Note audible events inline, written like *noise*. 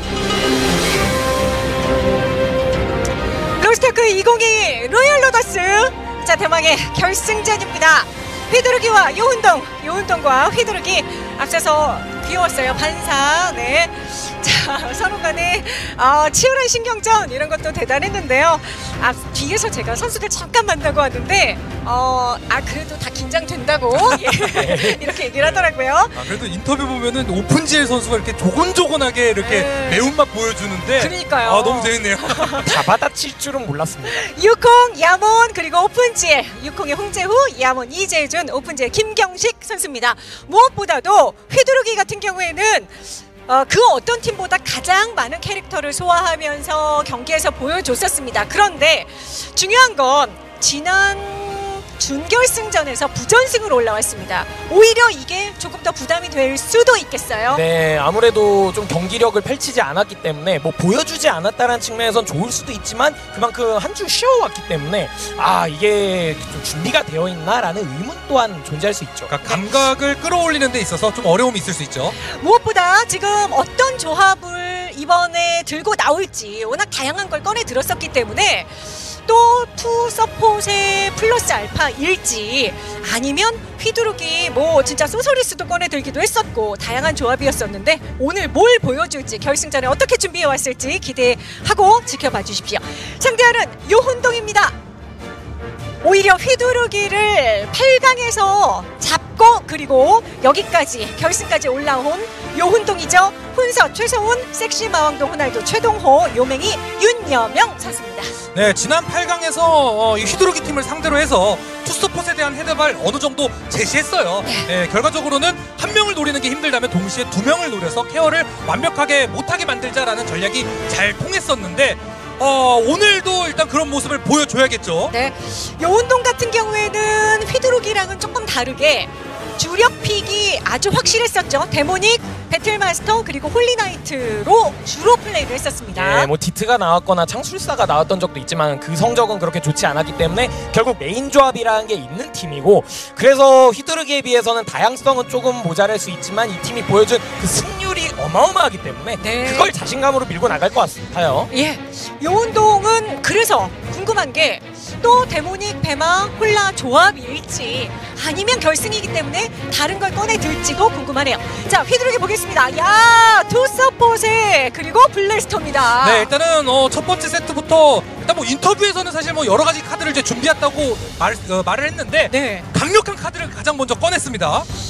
로스터크 2022 로얄 로더스 자 대망의 결승전입니다. 휘두르기와 요운동, 요운동과 휘두르기 앞서서 귀여웠어요 반사. 네. 자 *laughs* 서로 간에 어, 치열한 신경전 이런 것도 대단했는데요. 앞 뒤에서 제가 선수들 잠깐 만나고 왔는데 어, 아 그래도 다 긴장된다고 예, *laughs* *laughs* 이렇게 얘기를 하더라고요. 아, 그래도 인터뷰 보면은 오픈지엘 선수가 이렇게 조곤조곤하게 이렇게 네. 매운맛 보여주는데 그러니까요. 아 너무 재밌네요. 다 받아칠 줄은 몰랐습니다. 유콩, 야몬 그리고 오픈지엘 유콩의 홍재후, 야몬 이재준, 오픈지엘 김경식 선수입니다. 무엇보다도 휘두르기 같은 경우에는 어, 그 어떤 팀보다 가장 많은 캐릭터를 소화하면서 경기에서 보여줬었습니다. 그런데 중요한 건 지난 준결승전에서 부전승으로 올라왔습니다. 오히려 이게 조금 더 부담이 될 수도 있겠어요. 네, 아무래도 좀 경기력을 펼치지 않았기 때문에 뭐 보여주지 않았다는 측면에선 좋을 수도 있지만 그만큼 한 주 쉬어왔기 때문에 아 이게 좀 준비가 되어 있나라는 의문 또한 존재할 수 있죠. 그러니까 감각을 끌어올리는 데 있어서 좀 어려움이 있을 수 있죠. 무엇보다 지금 어떤 조합을 이번에 들고 나올지 워낙 다양한 걸 꺼내 들었었기 때문에 또 투 서폿의 플러스 알파일지 아니면 휘두르기 뭐 진짜 소서리스도 꺼내 들기도 했었고 다양한 조합이었었는데 오늘 뭘 보여줄지 결승전에 어떻게 준비해 왔을지 기대하고 지켜봐 주십시오. 상대하는 요훈동입니다. 오히려 휘두르기를 8강에서 잡 고 그리고 여기까지 결승까지 올라온 요훈동이죠. 훈서 최소훈, 섹시 마왕도 호날두 최동호, 요맹이 윤여명 선수입니다. 네, 지난 8강에서 어, 이 휘두르기 팀을 상대로 해서 투스포에 대한 헤드발 어느 정도 제시했어요. 네, 결과적으로는 한 명을 노리는 게 힘들다면 동시에 두 명을 노려서 케어를 완벽하게 못하게 만들자라는 전략이 잘 통했었는데 어, 오늘도 일단 그런 모습을 보여줘야겠죠. 네. 요운동 같은 경우에는 휘두르기랑은 조금 다르게 주력 픽이 아주 확실했었죠. 데모닉, 배틀마스터 그리고 홀리나이트로 주로 플레이를 했었습니다. 네, 뭐 디트가 나왔거나 창술사가 나왔던 적도 있지만 그 성적은 그렇게 좋지 않았기 때문에 결국 메인 조합이라는 게 있는 팀이고 그래서 휘두르기에 비해서는 다양성은 조금 모자랄 수 있지만 이 팀이 보여준 그 승률이 어마어마하기 때문에 네. 그걸 자신감으로 밀고 나갈 것 같아요. 예, 요운동은 그래서 궁금한 게 또 데모닉, 배마, 홀라 조합일지 아니면 결승이기 때문에 다른 걸 꺼내 들지도 궁금하네요. 자, 휘두르기 보겠습니다. 야, 투서폿에 그리고 블래스터입니다. 네, 일단은 어, 첫 번째 세트부터 일단 뭐 인터뷰에서는 사실 뭐 여러 가지 카드를 이제 준비했다고 말, 어, 말을 했는데 네. 강력한 카드를 가장 먼저 꺼냈습니다.